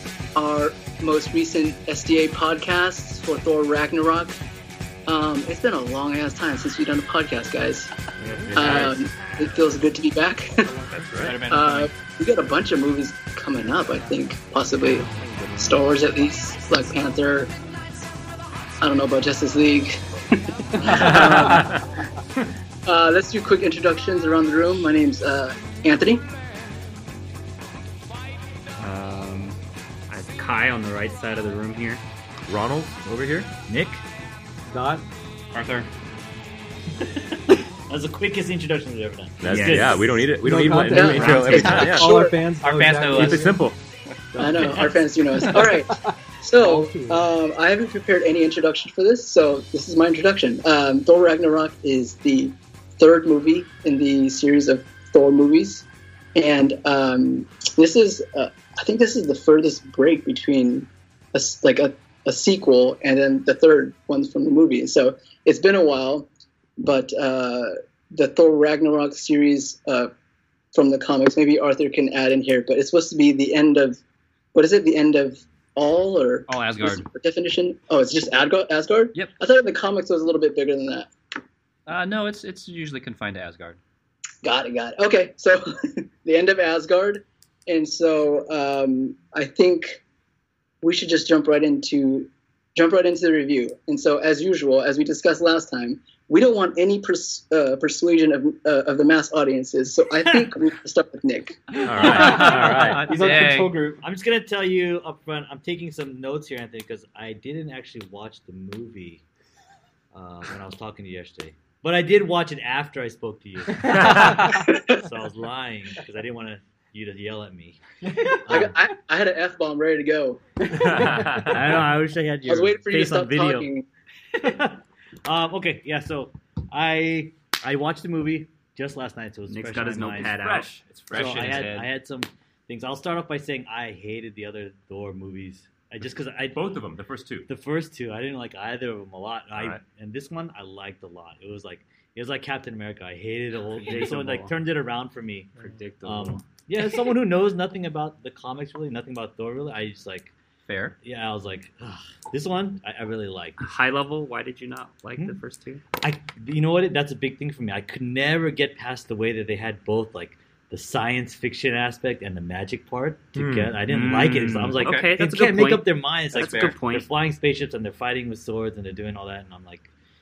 our most recent SDA podcast for Thor Ragnarok. Um, it's been a long ass time since we've done a podcast, guys. Uh, Um, it feels good to be back. That's right. Um, uh, we got a bunch of movies coming up, I think, possibly. Star Wars at least, Black Panther. I don't know about Justice League. Uh, let's do quick introductions around the room. My name's uh, Anthony. um, I have Kai on the right side of the room here. Ronald over here. Nick. Dot. Arthur. That was the quickest introduction we've ever done. That's, Yes. Yeah, we don't need it. We don't No need one. context. new intro every time. Yeah. All our fans. Our know fans know Keep it exactly simple. I know our fans do know us. All right, so um, I haven't prepared any introduction for this, so this is my introduction. Um, Thor Ragnarok is the third movie in the series of Thor movies, and um, this is uh, I think this is the furthest break between a s like a, a sequel and then the third ones from the movie. So it's been a while, but uh, the Thor Ragnarok series. Uh, from the comics, maybe Arthur can add in here, but it's supposed to be the end of what is it? The end of all or All what's Asgard. the definition? Oh, it's just Adgo- Asgard. Yep. I thought in the comics it was a little bit bigger than that. Uh, no, it's it's usually confined to Asgard. Got it. Got it. Okay, so the end of Asgard, and so um, I think we should just jump right into jump right into the review. And so, as usual, as we discussed last time, we don't want any pers- uh, persuasion of uh, of the mass audiences. So I think we should start with Nick. All right. All right. He's on Dang. control group. I'm just gonna tell you up front. I'm taking some notes here, Anthony, because I didn't actually watch the movie uh, when I was talking to you yesterday. But I did watch it after I spoke to you, so I was lying because I didn't want to, you to yell at me. I, Um, got- I, I had an f bomb ready to go. I know. I wish I had I was your waiting for you to face on stop video. talking. um, okay, yeah. So I I watched the movie just last night, so it was Nick's fresh got in his my mind. notepad out. It's fresh so in I his had head. I had some things. I'll start off by saying I hated the other Thor movies. I just because I Both of them, the first two. the first two I didn't like either of them a lot. And I Alright. and this one I liked a lot. It was like it was like Captain America. I hated it whole day. Predictable. Someone like turned it around for me. Predictable. Um, yeah, as someone who knows nothing about the comics really, nothing about Thor really. I just like Fair. yeah, I was like Ugh. this one I, I really liked. High level. Why did you not like Hmm? the first two? I, you know what? That's a big thing for me. I could never get past the way that they had both like the science fiction aspect and the magic part Hmm. together. I didn't like it. So I was like, Okay, okay, they that's a can't good make point. up their minds. Like That's a good point. they're flying spaceships and they're fighting with swords and they're doing all that. And I'm like,